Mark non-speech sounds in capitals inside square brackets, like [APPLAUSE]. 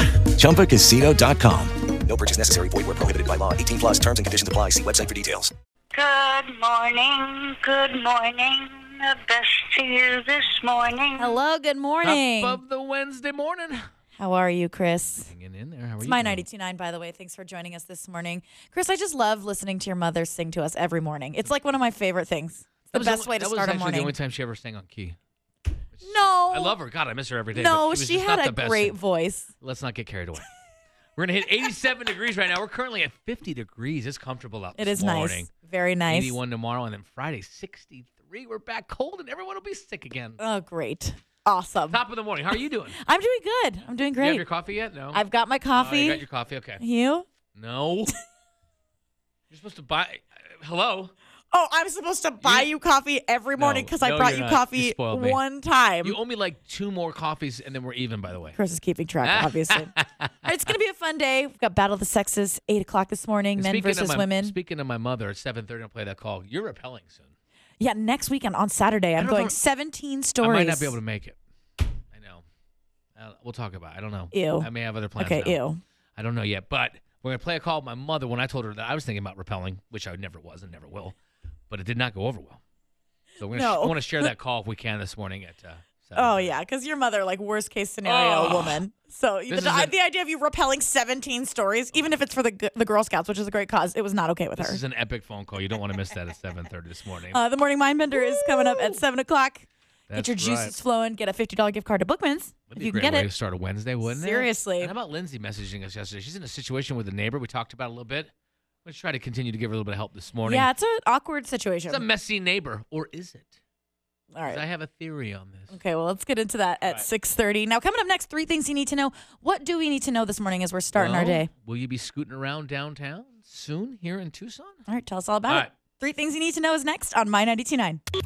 ChumbaCasino.com. No purchase necessary. Void where prohibited by law. 18 plus terms and conditions apply. See website for details. Good morning, good morning. The best to you this morning. Hello, good morning. Top of the Wednesday morning. How are you, Chris? Hanging in there. How are It's you? my doing? 92.9, by the way. Thanks for joining us this morning. Chris, I just love listening to your mother sing to us every morning. It's like one of my favorite things. It's That the was best only- way to that was start a actually morning. The only time she ever sang on key. no. I love her. God, I miss her every day. but No, was she just had not a the best great singer. voice. Let's not get carried away. [LAUGHS] We're gonna hit 87 degrees right now. We're currently at 50 degrees. It's comfortable out. It this is morning. nice. Very nice. 81 tomorrow, and then Friday 63. We're back cold, and everyone will be sick again. Oh, great. Awesome. Top of the morning. How are you doing? I'm doing good. I'm doing You have great. your coffee yet? No. I've got my Oh, you coffee. got your coffee. Okay. you? [LAUGHS] No. You're supposed to buy. uh, Hello. Oh, I'm supposed to buy you, coffee every morning because I no, brought you're you not. You coffee spoiled me. one time. You owe me like two more coffees, and then we're even. By the way. Chris is keeping [LAUGHS] track, obviously. All right, it's going to be a fun day. We've got Battle of the Sexes, 8 o'clock this morning, And men speaking of versus my- women. Speaking of my mother, at 7:30, I'll play that call. You're repelling soon. yeah, next weekend on Saturday, I'm don't know if going I'm- 17 stories. I might not be able to make it. I know. Uh, we'll talk about. it. I don't know. Ew. I may have other plans. Okay, now. ew. I don't know yet, but we're gonna play a call with my mother when I told her that I was thinking about repelling, which I never was and never will, but it did not go over well. So we're gonna No. I want to share that call if we can this morning at. Uh, 7. Oh, yeah, because your mother, like, worst case scenario, Ugh. woman. So the, This is an- the idea of you repelling 17 stories, even if it's for the, g- the Girl Scouts, which is a great cause, it was not okay with This her. is an epic phone call. You don't want to miss that at 7:30 this morning. Uh, the Morning Mind Bender is coming up at 7 o'clock. That's get your right. juices flowing. Get a $50 gift card to Bookman's That'd if be you a great can get way it. to start a Wednesday, wouldn't it? Seriously. And how about Lindsay messaging us yesterday? She's in a situation with a neighbor we talked about a little bit. Let's try to continue to give her a little bit of help this morning. Yeah, it's an awkward situation. It's a messy neighbor, or is it? All 'Cause right. I have a theory on this. Okay, well, let's get into that at Right. 6:30. Now, coming up next, three things you need to know. What do we need to know this morning as we're starting our Well, day? Will you be scooting around downtown soon here in Tucson? All right, tell us all about All it. right. Three things you need to know is next on My 929.